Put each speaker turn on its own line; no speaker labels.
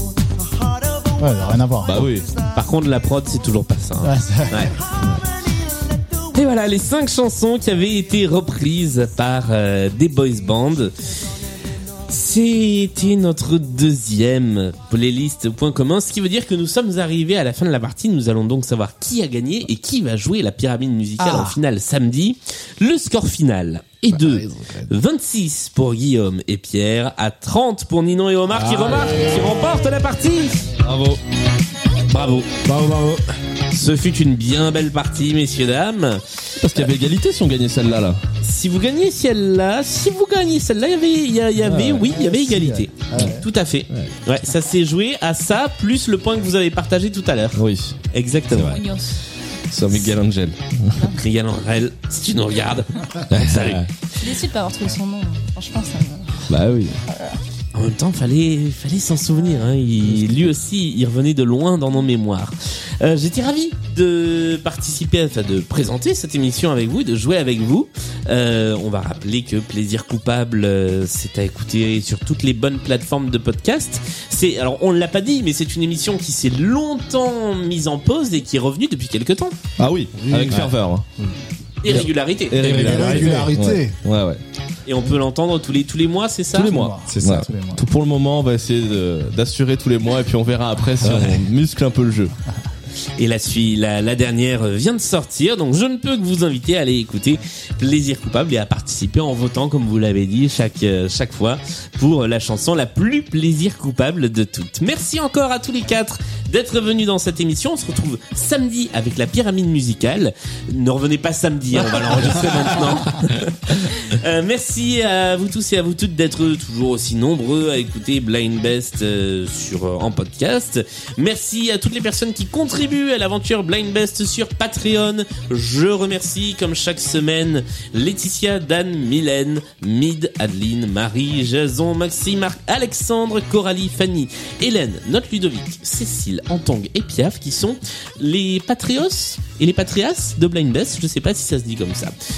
Ouais, rien à voir.
Bah oui.
Par contre, la prod, c'est toujours pas ça. hein.
Ouais, c'est-
Ouais. Et voilà les cinq chansons qui avaient été reprises par euh, des boys bands. C'était notre deuxième playlist point commun, ce qui veut dire que nous sommes arrivés à la fin de la partie. Nous allons donc savoir qui a gagné et qui va jouer la pyramide musicale
Ah.
en finale samedi. Le score final est de 26 pour Guillaume et Pierre, à 30 pour Ninon et Omar qui, remarquent, qui remportent la partie.
Bravo.
Bravo.
Bravo, bravo.
Ce fut une bien belle partie, messieurs, dames.
Parce qu'il y avait égalité si on gagnait celle-là. Là.
Si vous gagnez celle-là, si vous gagnez celle-là, il y avait, il y, a- il y avait, oui, il y avait égalité.
ouais. Ouais.
Tout à fait. Ouais, ça s'est joué à ça plus le point que vous avez partagé tout à l'heure.
Oui.
Exactement.
Ognos.
C'est Miguel Angel.
Miguel Angel, si tu nous regardes. Salut.
Je suis déçue de pas avoir trouvé son nom. Franchement, ça me...
Bah oui.
En même temps, fallait, fallait s'en souvenir. Hein. Il, lui aussi, il revenait de loin dans nos mémoires. Euh, J'étais ravi de participer, enfin de présenter cette émission avec vous, de jouer avec vous. Euh, on va rappeler que Plaisir coupable, euh, c'est à écouter sur toutes les bonnes plateformes de podcast. C'est, alors on l'a pas dit, mais c'est une émission qui s'est longtemps mise en pause et qui est revenue depuis quelques temps.
Ah oui, avec ferveur. hein.
Et régularité.
Et
régularité.
Ouais, ouais. ouais.
Et on peut l'entendre tous les tous les mois, c'est ça
Tous les mois.
C'est ça.
Ouais.
tous les mois.
Tout pour le moment, on va essayer d'assurer tous les mois et puis on verra après si on muscle un peu le jeu.
Et la, la, la dernière vient de sortir, donc je ne peux que vous inviter à aller écouter Plaisir coupable et à participer en votant, comme vous l'avez dit, chaque, euh, chaque fois pour la chanson la plus plaisir coupable de toutes. Merci encore à tous les quatre d'être venus dans cette émission. On se retrouve samedi avec la pyramide musicale. Ne revenez pas samedi, hein, on va l'enregistrer maintenant. Euh, merci à vous tous et à vous toutes d'être toujours aussi nombreux à écouter Blind Best euh, sur euh, en podcast. Merci à toutes les personnes qui contribuent à l'aventure Blind Best sur Patreon. Je remercie comme chaque semaine Laetitia, Dan, Mylène, Mid, Adeline, Marie, Jason, Maxime, Marc, Alexandre, Coralie, Fanny, Hélène, Note Ludovic, Cécile, Phil, Antong et Piaf qui sont les Patrios et les Patrias de Blind Best. Je sais pas si ça se dit comme ça.